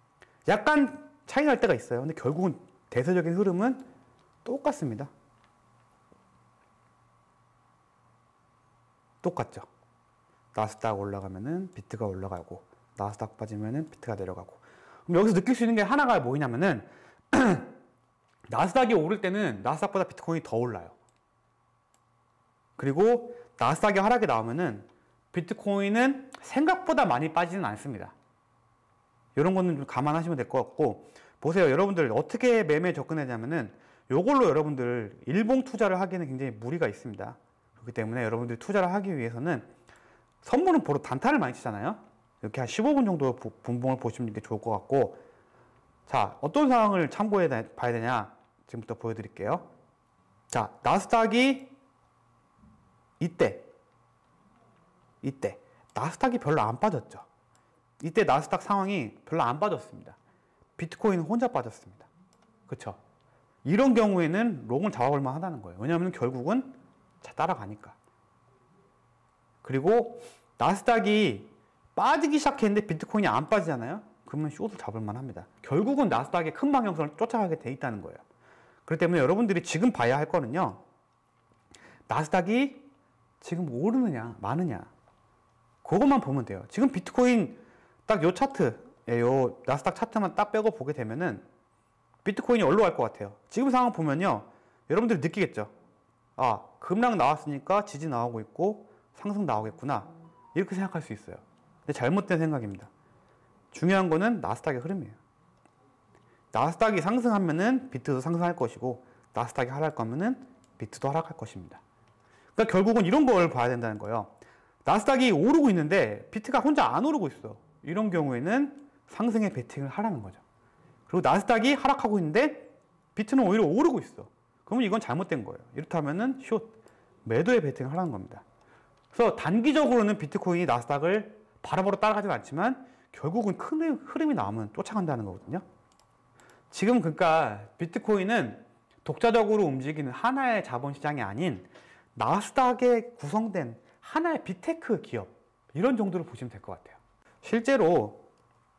약간 차이 날 때가 있어요. 근데 결국은 대세적인 흐름은 똑같습니다. 똑같죠. 나스닥 올라가면은 비트가 올라가고 나스닥 빠지면은 비트가 내려가고. 그럼 여기서 느낄 수 있는 게 하나가 뭐냐면은 나스닥이 오를 때는 나스닥보다 비트코인이 더 올라요. 그리고 나스닥이 하락이 나오면은 비트코인은 생각보다 많이 빠지는 않습니다. 이런 거는 좀 감안하시면 될 것 같고 보세요. 여러분들 어떻게 매매 접근하냐면은 요걸로 여러분들 일봉 투자를 하기에는 굉장히 무리가 있습니다. 그렇기 때문에 여러분들이 투자를 하기 위해서는 선물은 보러 단타를 많이 치잖아요. 이렇게 한 15분 정도 분봉을 보시면 게 좋을 것 같고 자 어떤 상황을 참고해 봐야 되냐 지금부터 보여드릴게요. 자 나스닥이 이때 이때 나스닥이 별로 안 빠졌죠. 이때 나스닥 상황이 별로 안 빠졌습니다. 비트코인 혼자 빠졌습니다. 그렇죠? 이런 경우에는 롱을 잡아볼 만 하다는 거예요. 왜냐하면 결국은 따라가니까. 그리고 나스닥이 빠지기 시작했는데 비트코인이 안 빠지잖아요. 그러면 숏을 잡을 만 합니다. 결국은 나스닥의 큰 방향성을 쫓아가게 돼 있다는 거예요. 그렇기 때문에 여러분들이 지금 봐야 할 거는요. 나스닥이 지금 오르느냐 마느냐 그것만 보면 돼요. 지금 비트코인 딱 요 차트, 요 나스닥 차트만 딱 빼고 보게 되면은 비트코인이 얼로 갈 것 같아요. 지금 상황 보면요. 여러분들이 느끼겠죠. 아, 급락 나왔으니까 지지 나오고 있고 상승 나오겠구나. 이렇게 생각할 수 있어요. 근데 잘못된 생각입니다. 중요한 거는 나스닥의 흐름이에요. 나스닥이 상승하면은 비트도 상승할 것이고 나스닥이 하락할 거면은 비트도 하락할 것입니다. 그러니까 결국은 이런 걸 봐야 된다는 거예요. 나스닥이 오르고 있는데 비트가 혼자 안 오르고 있어. 이런 경우에는 상승에 베팅을 하라는 거죠. 그리고 나스닥이 하락하고 있는데 비트는 오히려 오르고 있어. 그러면 이건 잘못된 거예요. 이렇다면은 숏 매도에 베팅을 하라는 겁니다. 그래서 단기적으로는 비트코인이 나스닥을 바로바로 따라가진 않지만 결국은 큰 흐름이 나오면 쫓아간다는 거거든요. 지금 그러니까 비트코인은 독자적으로 움직이는 하나의 자본시장이 아닌 나스닥에 구성된 하나의 빅테크 기업 이런 정도로 보시면 될 것 같아요. 실제로